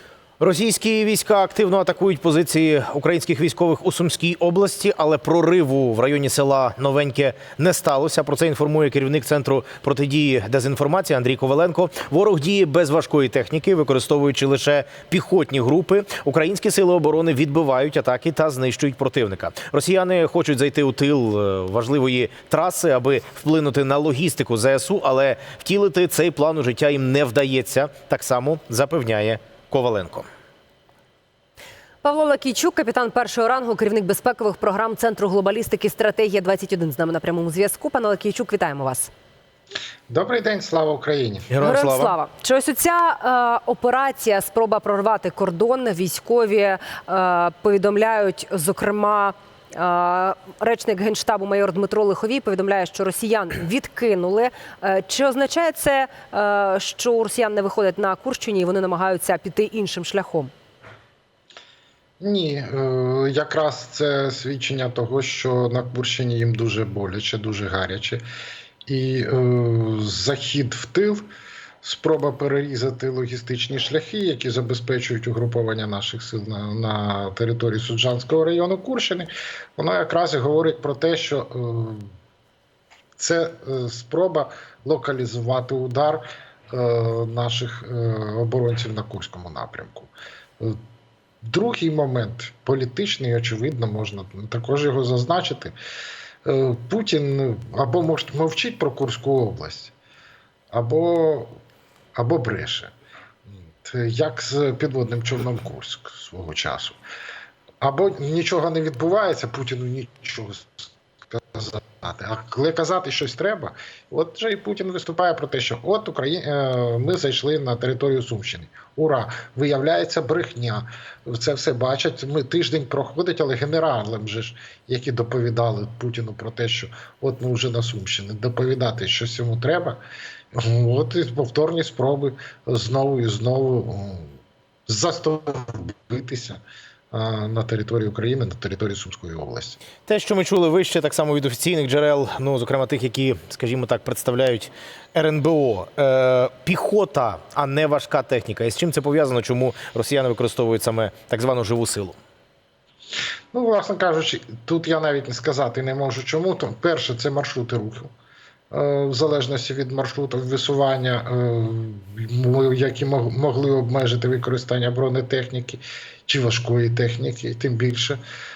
Російські війська активно атакують позиції українських військових у Сумській області, але прориву в районі села Новеньке не сталося. Про це інформує керівник центру протидії дезінформації Андрій Коваленко. Ворог діє без важкої техніки, використовуючи лише піхотні групи. Українські сили оборони відбивають атаки та знищують противника. Росіяни хочуть зайти у тил е, важливої траси, аби вплинути на логістику ЗСУ, але втілити цей план у життя їм не вдається. Так само запевняє Коваленко. Павло Лакійчук, капітан першого рангу, керівник безпекових програм Центру глобалістики стратегія 21 з нами на прямому зв'язку. Пане Лакійчук, вітаємо вас. Добрий день, слава Україні. Героям слава. Чи ось оця е, операція, спроба прорвати кордон, військові е, повідомляють, зокрема. Речник генштабу майор Дмитро Лиховій повідомляє, що росіян відкинули. Е, Чи означає це, е, що росіян не виходять на Курщині і вони намагаються піти іншим шляхом? Ні, е, якраз це свідчення того, що на Курщині їм дуже боляче, дуже гаряче. І захід в тил, спроба перерізати логістичні шляхи, які забезпечують угруповання наших сил на, на території Суджанського району Курщини, воно якраз і говорить про те, що е, це е, спроба локалізувати удар е, наших оборонців на Курському напрямку. Другий момент політичний, очевидно, можна також його зазначити. Путін або мовчить про Курську область, або, або бреше. Як з підводним човном Курськ свого часу. Або нічого не відбувається, Путіну нічого сказати. А коли казати щось треба, от вже і Путін виступає про те, що от Украї... е, ми зайшли на територію Сумщини. Ура! Виявляється брехня. Це все бачать. Ми тиждень проходить, але генералам же ж, які доповідали Путіну про те, що от ми вже на Сумщині, доповідати щось йому треба. От і повторні спроби знову і знову застовбитися на території України, на території Сумської області. Те, що ми чули вище, так само від офіційних джерел, ну зокрема тих, які, скажімо так, представляють РНБО, е, піхота, а не важка техніка. І з чим це пов'язано? Чому росіяни використовують саме так звану живу силу? Ну, власне кажучи, тут я навіть не сказати не можу чому. То перше, це маршрути руху. Е, В залежності від маршруту висування, е, які могли обмежити використання бронетехніки чи важкої техніки, тим більше.